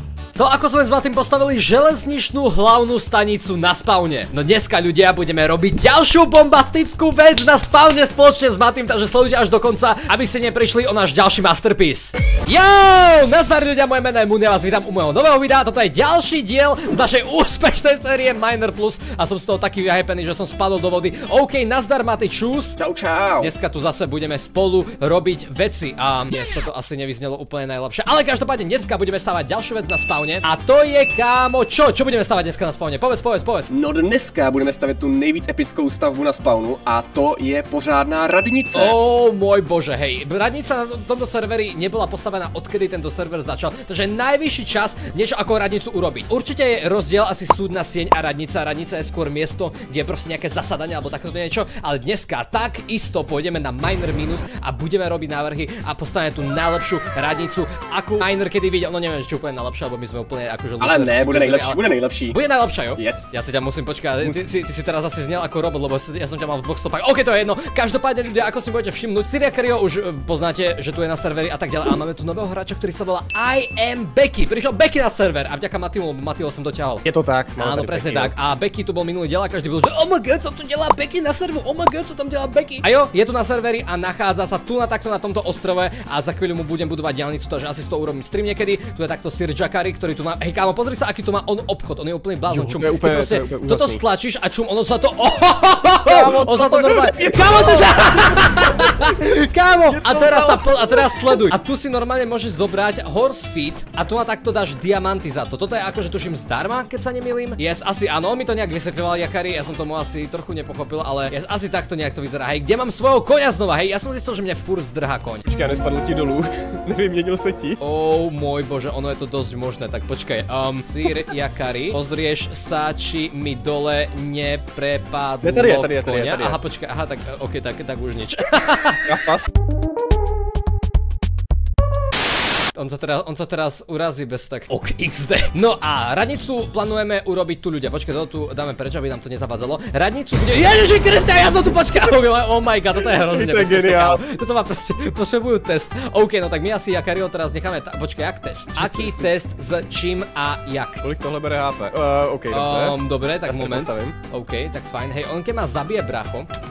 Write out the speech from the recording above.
To ako sme s Matým postavili železničnú hlavnú stanicu na spawne. No dneska ľudia budeme robiť ďalšiu bombastickú vec na spawne spoločne s Matým, takže sledujte až do konca, aby ste neprišli o náš ďalší masterpiece. Yo! Nazdar ľudia, moje meno je Moon, ja vás vítam u môjho nového videa, toto je ďalší diel z našej úspešnej série Miner Plus a som z toho taký vyhypený, že som spadol do vody. OK, nazdar Maty, čus. Čau, čau. Dneska tu zase budeme spolu robiť veci a dnes toto asi nevyznelo úplne najlepšie, ale každopádne dneska budeme stavať ďalšiu vec na spawne spawne. A to je kámo, čo? Čo budeme stavať dneska na spawne? Povedz, povedz, povedz. No dneska budeme stavět tu nejvíc epickou stavbu na spawnu a to je pořádná radnice. Oh môj bože, hej. Radnica na tomto serveri nebola postavená odkedy tento server začal, takže najvyšší čas niečo ako radnicu urobiť. Určite je rozdiel asi súdna sieň a radnica. Radnica je skôr miesto, kde je proste nejaké zasadanie alebo takéto niečo, ale dneska tak isto pôjdeme na Miner Minus a budeme robiť návrhy a postavíme tú najlepšiu radnicu, akú Miner kedy videl. No neviem, či úplne najlepšia, lebo my sme úplne akože Ale ne, bude nejlepší, ale... bude nejlepší. Bude najlepšia, jo? Yes. Ja si ťa musím počkať, ty, ty, ty, si teraz asi znel ako robot, lebo ja som ťa mal v dvoch stopách. OK, to je jedno. Každopádne ľudia, ako si budete všimnúť, Syria Cario už e, poznáte, že tu je na serveri a tak ďalej. A máme tu nového hráča, ktorý sa volá I am Becky. Prišiel Becky na server a vďaka Matimu, Matiho som dotiahol. Je to tak. Áno, presne tak. A Becky tu bol minulý diel a každý bol, že oh my god, co tu delá Becky na serveru, oh my god, co tam delá Becky. A jo, je tu na serveri a nachádza sa tu na takto na tomto ostrove a za chvíľu mu budem budovať diaľnicu, takže asi to urobím stream niekedy. Tu je takto Sir Jakari, ktorý tu má. Hej, kámo, pozri sa, aký tu má on obchod, on je úplný blázon, čum. To je úplne, proste, to je úplne toto stlačíš a čum, ono sa to, on sa to normálne, kámo, ty sa, kámo, a teraz sa, a teraz sleduj. A tu si normálne môžeš zobrať horse feed a tu ma takto dáš diamanty za to. Toto je akože tuším zdarma, keď sa nemýlim. Yes, asi áno, mi to nejak vysvetľoval Jakari, ja som tomu asi trochu nepochopil, ale yes, asi takto nejak to vyzerá. Hej, kde mám svojho koňa znova? Hej, ja som zistil, že mňa furt zdrhá koň. Počkej, nespadl ti dolů. Nevyměnil se ti. Oh môj bože, ono je to dosť možné, tak počkaj. Um, Sir Jakari, pozrieš sa, či mi dole neprepadlo Ne, tady je, tady je, tady je, koňa. tady. Aha, počkaj, aha, tak ok, tak, tak už nič. A pas. On sa, teraz, on sa teraz urazí bez tak ok XD. No a radnicu plánujeme urobiť tu ľudia. Počkaj, to tu dáme preč, aby nám to nezavadzalo. Radnicu bude... Ježiši Kriste, ja som tu počkal! Oh my god, toto je hrozne. To je geniál. Toto má proste, potrebujú test. OK, no tak my asi Jakario teraz necháme... Ta... Počkaj, jak test? Aký test s čím a jak? Kolik tohle bere HP? Uh, OK, dobře. Um, dobre, tak Ja moment. postavím. OK, tak fajn. Hej, on keď ma zabije bracho.